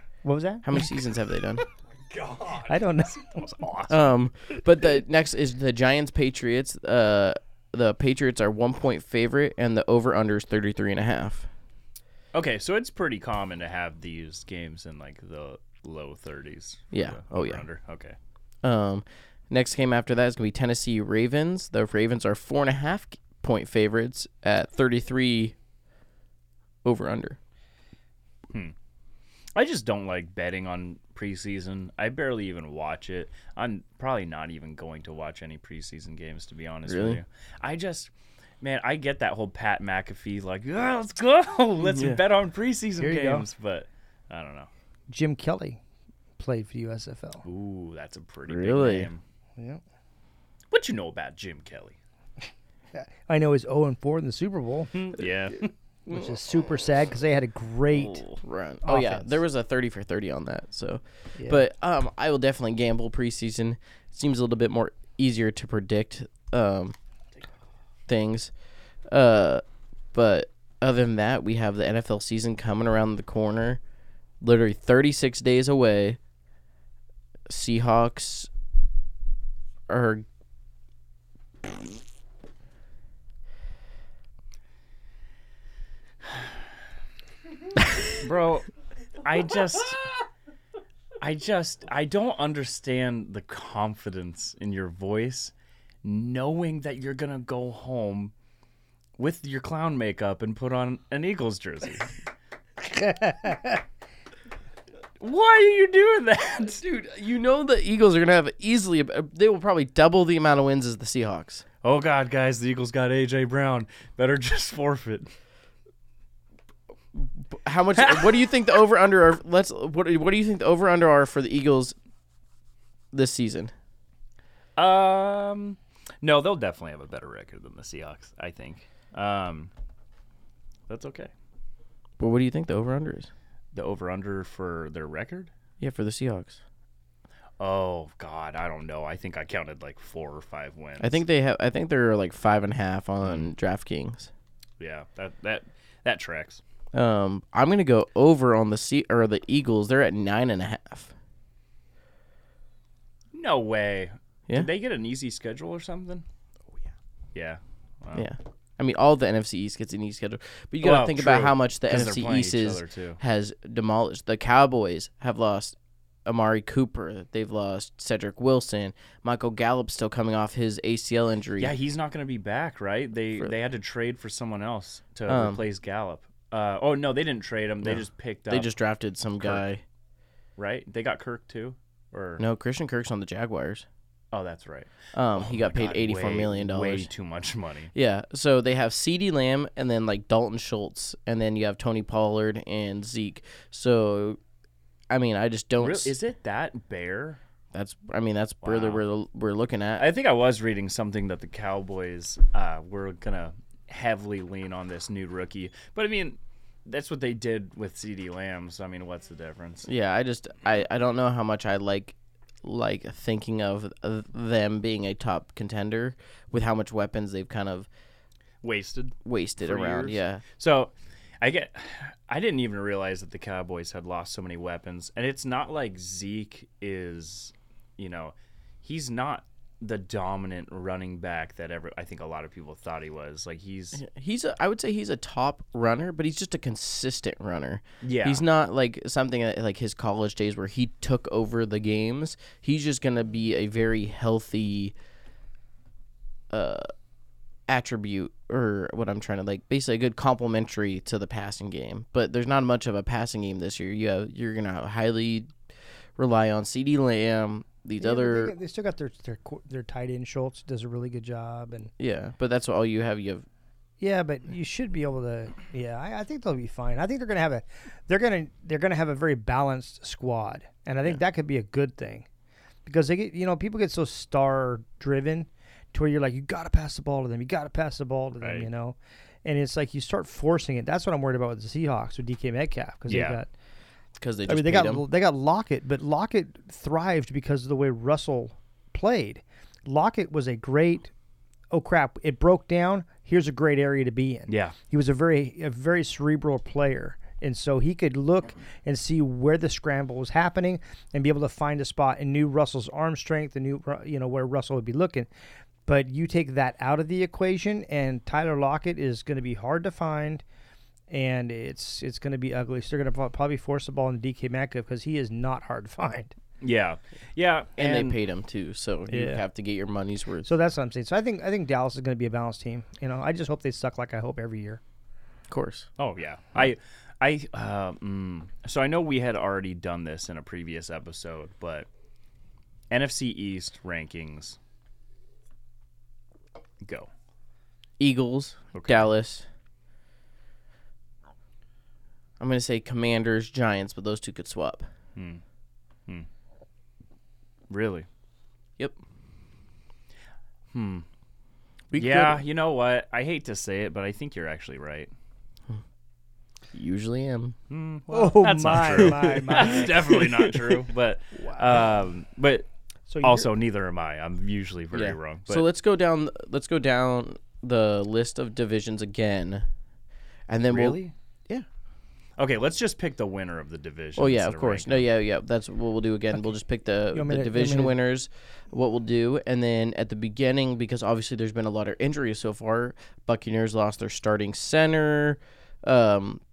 what was that? How many seasons have they done? I don't know. Um, but the next is the Giants Patriots. Uh, the Patriots are one point favorite, and the over under is 33 and a half. Okay, so it's pretty common to have these games in like the low 30s. for Yeah. the Oh, yeah. over-under. Okay. Um, next game after that is gonna be Tennessee Ravens. The Ravens are four and a half point favorites at 33 over under. I just don't like betting on preseason. I barely even watch it. I'm probably not even going to watch any preseason games to be honest Really? with you. I just man, I get that whole Pat McAfee like, yeah, let's go. Let's bet on preseason Here you go. games, but I don't know. Jim Kelly played for USFL. Ooh, that's a pretty Really? big name. Yeah. What you know about Jim Kelly? I know he's 0 and 4 in the Super Bowl, Hmm. Yeah. which is super sad because they had a great. Run. Oh yeah, Offense. there was a 30 for 30 on that. So, but um, I will definitely gamble preseason. Seems a little bit more easier to predict um things. Uh, but other than that, we have the NFL season coming around the corner, literally 36 days away. Seahawks are Bro, I just I just I don't understand the confidence in your voice knowing that you're going to go home with your clown makeup and put on an Eagles jersey. Why are you doing that? Dude, you know the Eagles are gonna have easily. uh, They will probably double the amount of wins as the Seahawks. Oh god, guys, the Eagles got AJ Brown. Better just forfeit. How much? what do you think the over under are? Let's. What What do you think the over under are for the Eagles this season? Um, no, they'll definitely have a better record than the Seahawks. I think. Um, that's okay. Well, what do you think the over under is? The over under for their record? Yeah, for the Seahawks. Oh God, I don't know. I think I counted like four or five wins. I think they have. I think they're like five and a half on DraftKings. yeah, that that that tracks. Um, I'm gonna go over on the sea or the Eagles. They're at nine and a half. No way. Yeah. Did they get an easy schedule or something? Oh yeah. Yeah. Wow. Yeah. I mean, all the NFC East gets an easy schedule, but you got to Well, think about true, how much the 'cause they're NFC playing East each is, other, too. has demolished. The Cowboys have lost Amari Cooper. They've lost Cedric Wilson. Michael Gallup's still coming off his ACL injury. Yeah, he's not going to be back, right? They they had to trade for someone else to Um, replace Gallup. Uh, oh no, they didn't trade him. They just picked up. they just drafted some guy. right. They got Kirk too, or No, Christian Kirk's on the Jaguars. Oh, that's right. Um, he got paid eighty four Oh way, million Way dollars. too much money. Yeah, so they have Ceedee Lamb Lamb and then like Dalton Schultz, and then you have Tony Pollard and Zeke. So, I mean, I just don't. Real, s- is it that bare? that's I mean that's really where we're looking at. I think I was reading something that the Cowboys uh, were gonna heavily lean on this new rookie, but I mean, that's what they did with C.D. Lamb. So I mean, what's the difference? Yeah, I just I, I don't know how much I like like thinking of uh, them being a top contender with how much weapons they've kind of Wasted. wasted For around. years. Yeah. So I get I didn't even realize that the Cowboys had lost so many weapons. And it's not like Zeke is, you know, he's not the dominant running back that ever I think a lot of people thought he was. Like he's He's a, I would say he's a top runner, but he's just a consistent runner. Yeah. He's not like something that, like his college days where he took over the games. He's just going to be a very healthy uh attribute or what I'm trying to like basically a good complementary to the passing game. But there's not much of a passing game this year. You have, you're going to highly rely on CD Lamb, these Yeah, but other They, got- they still got their their qu- their tight end Schultz does a really good job, and Yeah, but that's all you have. You have yeah, but you should be able to. Yeah, I, I think they'll be fine. I think they're gonna have a they're gonna they're gonna have a very balanced squad, and I think that could be a good thing because they get you know people get so star driven to where you're like you gotta pass the ball to them, you gotta pass the ball to them, you know, and it's like you start forcing it. That's what I'm worried about with the Seahawks with DK Metcalf because Yeah. they got. because they I just mean, they paid got him. they got Lockett, but Lockett thrived because of the way Russell played. Lockett was a great. Oh crap! It broke down. Here's a great area to be in. Yeah. he was a very a very cerebral player, and so he could look and see where the scramble was happening and be able to find a spot and knew Russell's arm strength and knew Ru- you know where Russell would be looking. But you take that out of the equation, and Tyler Lockett is going to be hard to find and it's it's going to be ugly. So they're going to probably force the ball into DK Metcalf because he is not hard to find. Yeah, yeah, and, they paid him too, so you Yeah. have to get your money's worth. So that's what I'm saying. So I think I think Dallas is going to be a balanced team. You know, I just hope they suck like I hope every year. of course, Oh yeah, I, I, uh, mm, so I know we had already done this in a previous episode, but NFC East rankings. Go. Eagles, Okay. Dallas. I'm gonna say Commanders, Giants, but those two could swap. Really? Yep. Hmm. We yeah. could, You know what? I hate to say it, but I think you're actually right. usually am. oh that's not my, true. my my! That's definitely not true. But, um, but So you're- also neither am I. I'm usually very Yeah. wrong. But So let's go down. Let's go down the list of divisions again, and then really? okay, let's just pick the winner of the division. we'll. Oh yeah, instead of course. ranking No, yeah, yeah. That's what we'll do again. We'll just pick the, the want me to- you want me division to- winners. What we'll do, and then at the beginning, because obviously there's been a lot of injuries so far. Buccaneers lost their starting center. Um,